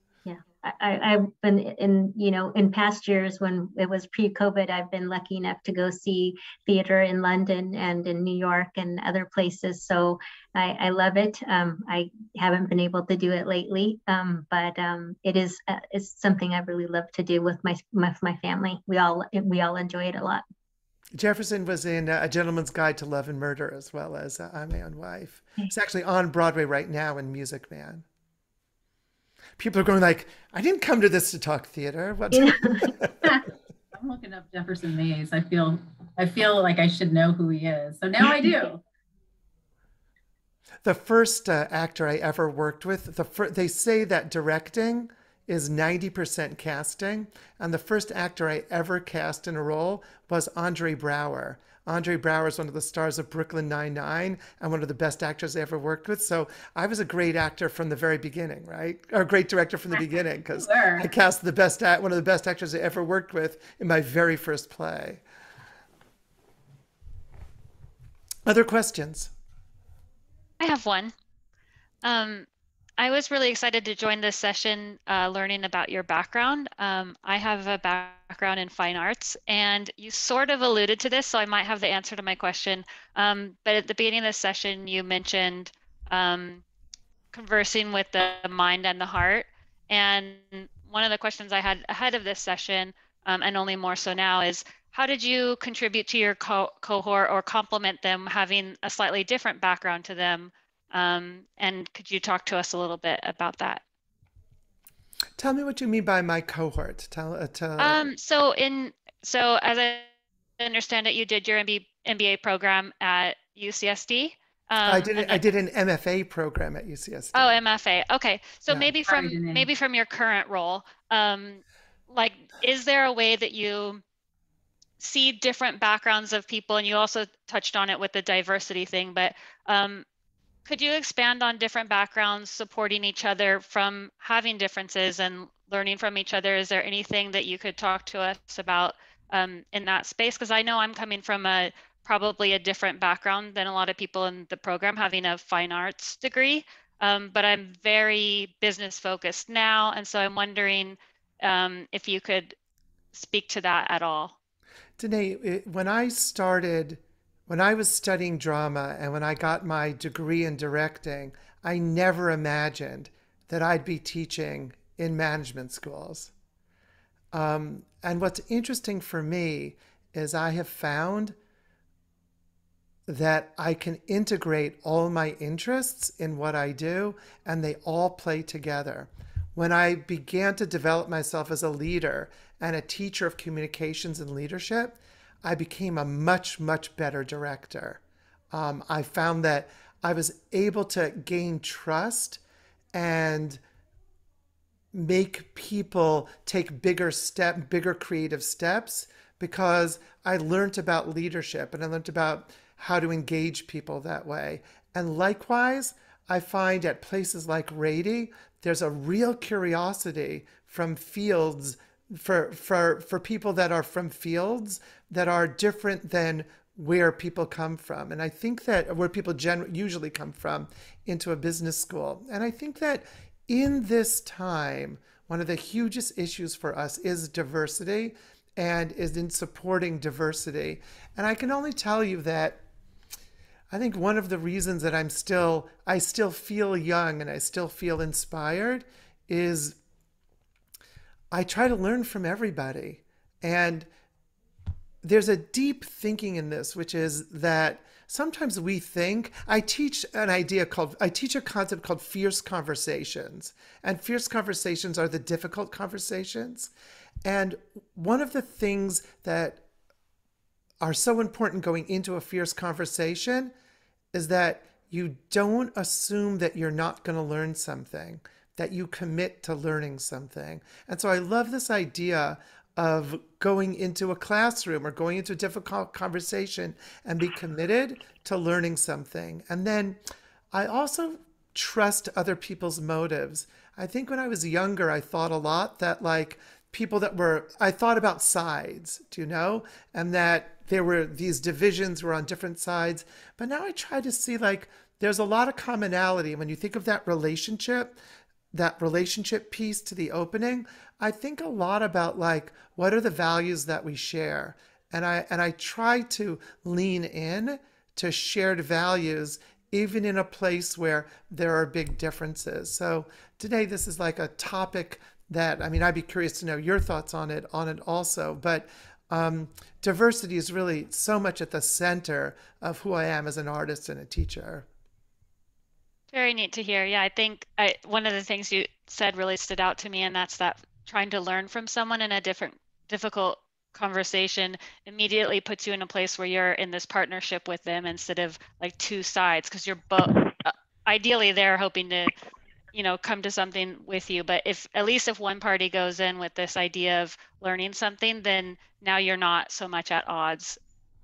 I, I've been in, you know, in past years when it was pre-COVID, I've been lucky enough to go see theater in London and in New York and other places. So I, I love it. Um, I haven't been able to do it lately, um, but um, it is uh, it's something I really love to do with my with my family. We all we all enjoy it a lot. Jefferson was in A Gentleman's Guide to Love and Murder as well as uh, I'm My Own Wife. It's actually on Broadway right now in Music Man. People are going like, I didn't come to this to talk theater. What? I'm looking up Jefferson Mays. I feel I feel like I should know who he is. So now I do. The first uh, actor I ever worked with, the fir- they say that directing is 90% casting. And the first actor I ever cast in a role was Andre Braugher. Andre Braugher is one of the stars of Brooklyn Nine-Nine and one of the best actors I ever worked with. So I was a great actor from the very beginning, right? Or a great director from the beginning because were. I cast the best act, one of the best actors I ever worked with in my very first play. Other questions? I have one. Um, I was really excited to join this session, uh, learning about your background. Um, I have a background in fine arts, and you sort of alluded to this, so I might have the answer to my question. Um, but at the beginning of this session, you mentioned um, conversing with the mind and the heart. And one of the questions I had ahead of this session, um, and only more so now, is how did you contribute to your co- cohort or complement them having a slightly different background to them? Um, and could you talk to us a little bit about that? Tell me what you mean by my cohort. Tell, uh, tell Um, so in so as I understand it, you did your MB, MBA program at UCSD. Um, I did. and I did an MFA program at UCSD. Oh, MFA. Okay. So Yeah. maybe from maybe from your current role, um, like, is there a way that you see different backgrounds of people? And you also touched on it with the diversity thing, but um, could you expand on different backgrounds supporting each other from having differences and learning from each other? Is there anything that you could talk to us about um, in that space? Because I know I'm coming from a probably a different background than a lot of people in the program, having a fine arts degree. Um, but I'm very business focused now, and so I'm wondering um, if you could speak to that at all. Danae, it- when I started, when I was studying drama and when I got my degree in directing, I never imagined that I'd be teaching in management schools. Um, and what's interesting for me is I have found that I can integrate all my interests in what I do and they all play together. when I began to develop myself as a leader and a teacher of communications and leadership, I became a much, much better director. Um, I found that I was able to gain trust and make people take bigger step, bigger creative steps because I learned about leadership and I learned about how to engage people that way. And likewise, I find at places like Rady, there's a real curiosity from fields for for for people that are from fields that are different than where people come from. And i think that where people gen- usually come from into a business school. And i think that in this time one of the hugest issues for us is diversity and is in supporting diversity. And i can only tell you that I think one of the reasons that I'm still I still feel young and I still feel inspired is I try to learn from everybody. And there's a deep thinking in this, which is that sometimes we think I teach an idea called I teach a concept called fierce conversations. And fierce conversations are the difficult conversations. And one of the things that are so important going into a fierce conversation is that you don't assume that you're not going to learn something, that you commit to learning something. And so I love this idea of going into a classroom or going into a difficult conversation and be committed to learning something. And then I also trust other people's motives. I think when I was younger, I thought a lot that like people that were, I thought about sides, do you know? And that there were these divisions were on different sides. But now I try to see like there's a lot of commonality. When you think of that relationship, that relationship piece to the opening, I think a lot about like what are the values that we share. And I and I try to lean in to shared values even in a place where there are big differences. So today this is like a topic that I mean I'd be curious to know your thoughts on it on it also. But um, diversity is really so much at the center of who I am as an artist and a teacher. Very neat to hear. Yeah, I think I, one of the things you said really stood out to me, and that's that trying to learn from someone in a different, difficult conversation immediately puts you in a place where you're in this partnership with them instead of like two sides, because you're both. Uh, ideally, they're hoping to you know come to something with you but if at least if one party goes in with this idea of learning something then now you're not so much at odds